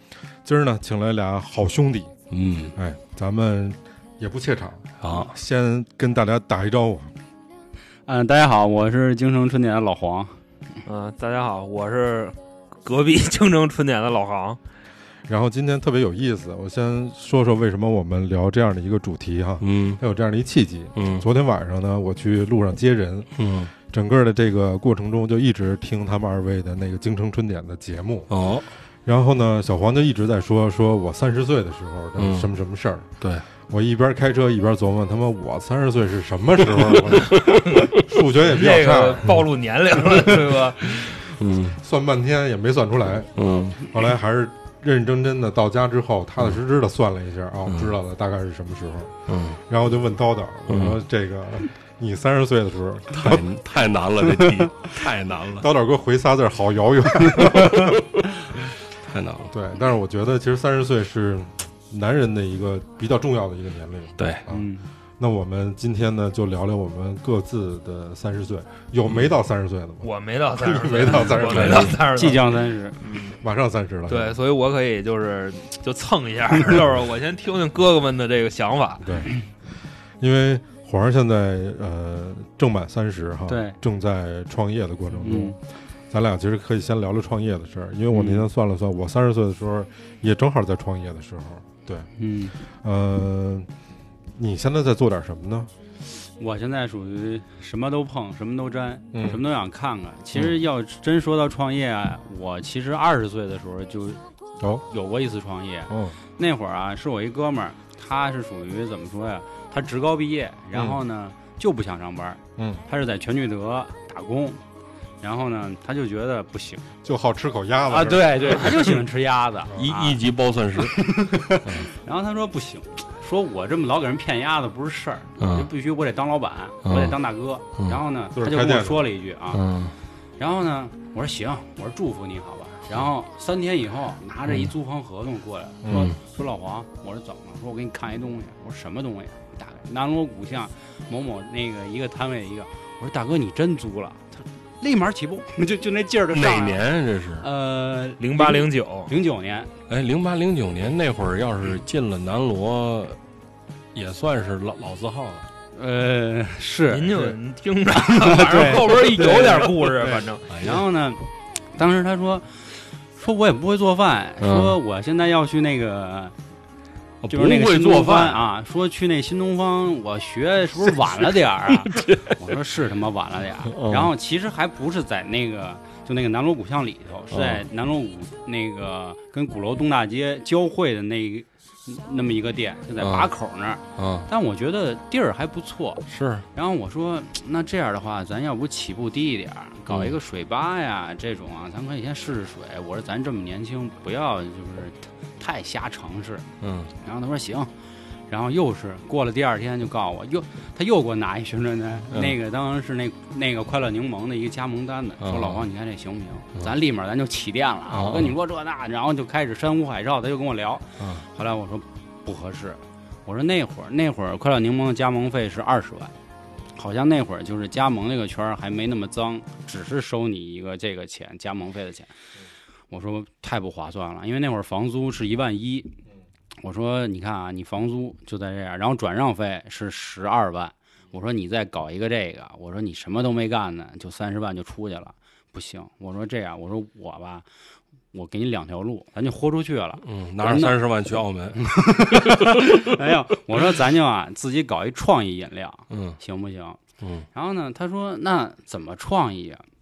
今儿呢，请来俩好兄弟，嗯哎，咱们也不怯场，好，先跟大家打一招呼。嗯，大家好，我是京城春点的老黄，嗯，大家好，我是隔壁 京城春点的老航。然后今天特别有意思，我先说说为什么我们聊这样的一个主题哈，嗯它有这样的一契机。嗯昨天晚上呢，我去路上接人，嗯，整个的这个过程中就一直听他们二位的那个京城春点的节目，哦，然后呢，小黄就一直在说，说我三十岁的时候的嗯什么什么事儿。对，我一边开车一边琢磨，他妈我三十岁是什么时候？我 数学也比较这个差，暴露年龄了，对吧？嗯算半天也没算出来。嗯后来还是认认真真的到家之后，踏踏实实的算了一下啊，我知道了大概是什么时候。嗯，然后我就问叨叨，我说嗯这个你三十岁的时候，太太难了，这题太难了，叨叨给我回仨字儿，好遥远。太难了，对，但是我觉得其实三十岁是男人的一个比较重要的一个年龄。对，嗯，那我们今天呢，就聊聊我们各自的三十岁，有没到三十岁的嗯吗？，我没到三十没到30我没到三十，即将三十，马上三十了。对，所以我可以就是就蹭一下，就是我先听听哥哥们的这个想法。对，因为皇上现在呃正满三十哈，对，正在创业的过程中，嗯，咱俩其实可以先聊聊创业的事儿，因为我那嗯天算了算，我三十岁的时候也正好在创业的时候。对，嗯，呃，你现在在做点什么呢？我现在属于什么都碰，什么都沾，嗯什么都想看看。其实要真说到创业啊，我其实二十岁的时候就哦有过一次创业。哦，那会儿啊，是我一哥们儿，他是属于怎么说呀？他职高毕业，然后呢、嗯就不想上班，嗯，他是在全聚德打工。然后呢，他就觉得不行就好吃口鸭子啊，是吧，对对，他就喜欢吃鸭子 一啊一级包算十，然后他说不行，说我这么老给人骗鸭子不是事儿，嗯我就必须我得当老板，嗯我得当大哥。嗯然后呢，就是他就开跟店我的说了一句啊，嗯然后呢，我说行，我说祝福你好吧。然后三天以后拿着一租房合同过来，说、嗯说老黄，我说怎么了？说我给你看一东西。我说什么东西？大概南锣鼓巷某某那个一个摊位一个。我说大哥，你真租了？他立马起步， 就就那劲儿就上来了？哪年这是？呃，零八零九，零九年，哎，零八零九年那会儿，要是进了南锣，也算是老老字号了。呃，是您就是您听着，反正后边有点故事，反正哎啊然呀，后呢，当时他说，说我也不会做饭，嗯说我现在要去那个，我就是那不个会新东做方饭，啊，说去那新东方，我学是不是晚了点儿啊？ 我说是他妈晚了点嗯儿。然后其实还不是在那个。就那个南锣鼓巷里头，是嗯在南锣鼓那个跟鼓楼东大街交汇的那一那么一个店，就在嗯把口那儿。啊，但我觉得地儿还不错，是，然后我说，那这样的话，咱要不起步低一点儿，搞一个水吧呀，这种啊，咱可以先试试水。我说咱这么年轻，不要就是太瞎尝试。嗯然后他说行，然后又是过了第二天就告诉我，又他又给我拿一宣传单，嗯那个当时是那那个快乐柠檬的一个加盟单子，嗯说老王你看这行不行？嗯咱立马咱就起店了啊！嗯我跟你说这那，然后就开始山呼海啸，他就跟我聊。嗯。后来我说不合适，我说那会儿那会儿快乐柠檬的加盟费是二十万。好像那会儿就是加盟这个圈儿还没那么脏，只是收你一个这个钱加盟费的钱。我说太不划算了，因为那会儿房租是一万一，我说你看啊，你房租就在这样，然后转让费是十二万。我说你再搞一个这个，我说你什么都没干呢，就三十万就出去了，不行。我说这样，我说我吧，我给你两条路，咱就豁出去了 嗯，拿着三十万去澳门，哎呦，我说咱就啊自己搞一创意饮料，嗯行不行？嗯然后呢，他说那怎么创意啊？